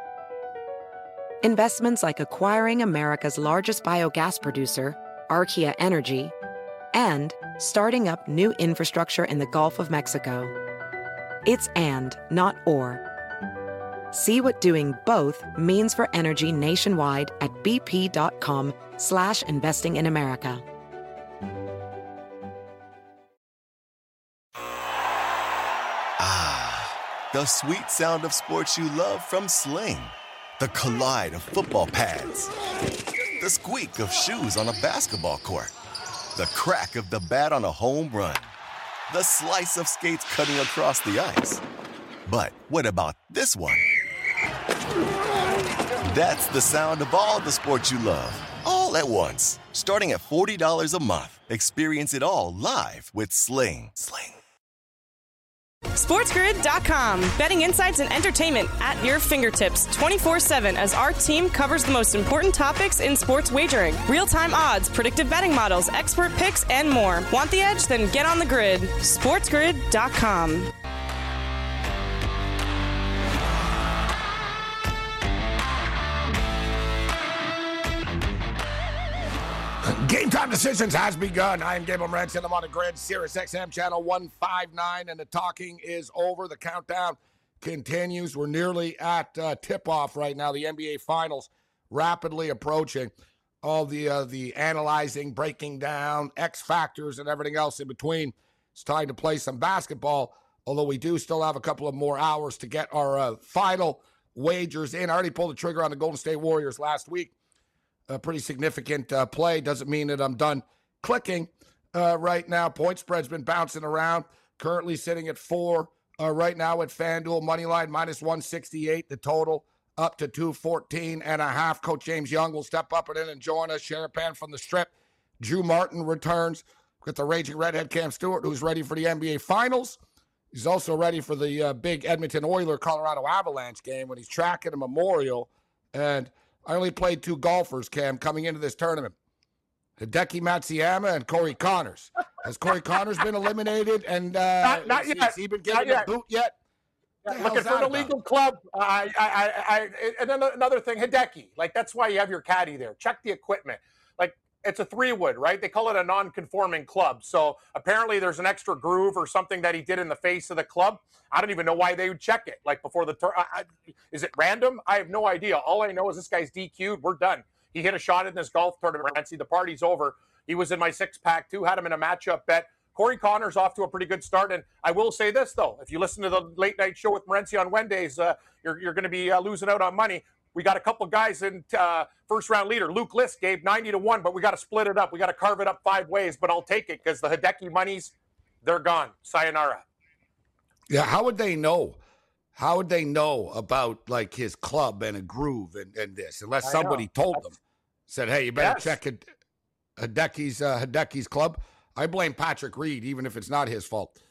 Investments like acquiring America's largest biogas producer, Archaea Energy, and starting up new infrastructure in the Gulf of Mexico. It's and, not or. See what doing both means for energy nationwide at bp.com slash investing in America. The sweet sound of sports you love from Sling. The collide of football pads. The squeak of shoes on a basketball court. The crack of the bat on a home run. The slice of skates cutting across the ice. But what about this one? That's the sound of all the sports you love, all at once. Starting at $40 a month. Experience it all live with Sling. Sling. SportsGrid.com. Betting insights and entertainment at your fingertips 24 7 as our team covers the most important topics in sports wagering real time odds, predictive betting models, expert picks, and more. Want the edge? Then get on the grid. SportsGrid.com. Game time decisions has begun. I am Gabriel Morency. I'm on the grid, Sirius XM channel 159, and the talking is over. The countdown continues. We're nearly at uh, tip off right now. The NBA Finals rapidly approaching. All the uh, the analyzing, breaking down, X factors, and everything else in between. It's time to play some basketball. Although we do still have a couple of more hours to get our uh, final wagers in. I already pulled the trigger on the Golden State Warriors last week a pretty significant uh, play. Doesn't mean that I'm done clicking uh, right now. Point spread's been bouncing around. Currently sitting at four uh, right now at FanDuel. Money line minus 168. The total up to 214 and a half. Coach James Young will step up and in and join us. Sharapan from the strip. Drew Martin returns with the Raging Redhead Cam Stewart, who's ready for the NBA Finals. He's also ready for the uh, big Edmonton Oiler Colorado Avalanche game when he's tracking a memorial. And I only played two golfers, Cam, coming into this tournament. Hideki Matsuyama and Corey Conners. Has Corey Conners been eliminated? And uh, not, not yet. Has he been given a boot yet? Looking for an illegal club. I, I, I, I, and then another thing, Hideki. Like that's why you have your caddy there. Check the equipment. It's a three wood, right? They call it a non-conforming club. So apparently there's an extra groove or something that he did in the face of the club. I don't even know why they would check it. Like before the turn, is it random? I have no idea. All I know is this guy's DQ'd. We're done. He hit a shot in this golf tournament. and See, the party's over. He was in my six pack too. Had him in a matchup bet. Corey Conners off to a pretty good start. And I will say this, though. If you listen to the late night show with Morency on Wednesdays, uh, you're, you're going to be uh, losing out on money. We got a couple guys in uh, first round leader. Luke List gave 90 to 1, but we got to split it up. We got to carve it up five ways, but I'll take it because the Hideki monies, they're gone. Sayonara. Yeah, how would they know? How would they know about like his club and a groove and, and this unless somebody told them? Said, hey, you better Yes. check it. Hideki's uh, Hideki's club. I blame Patrick Reed, even if it's not his fault.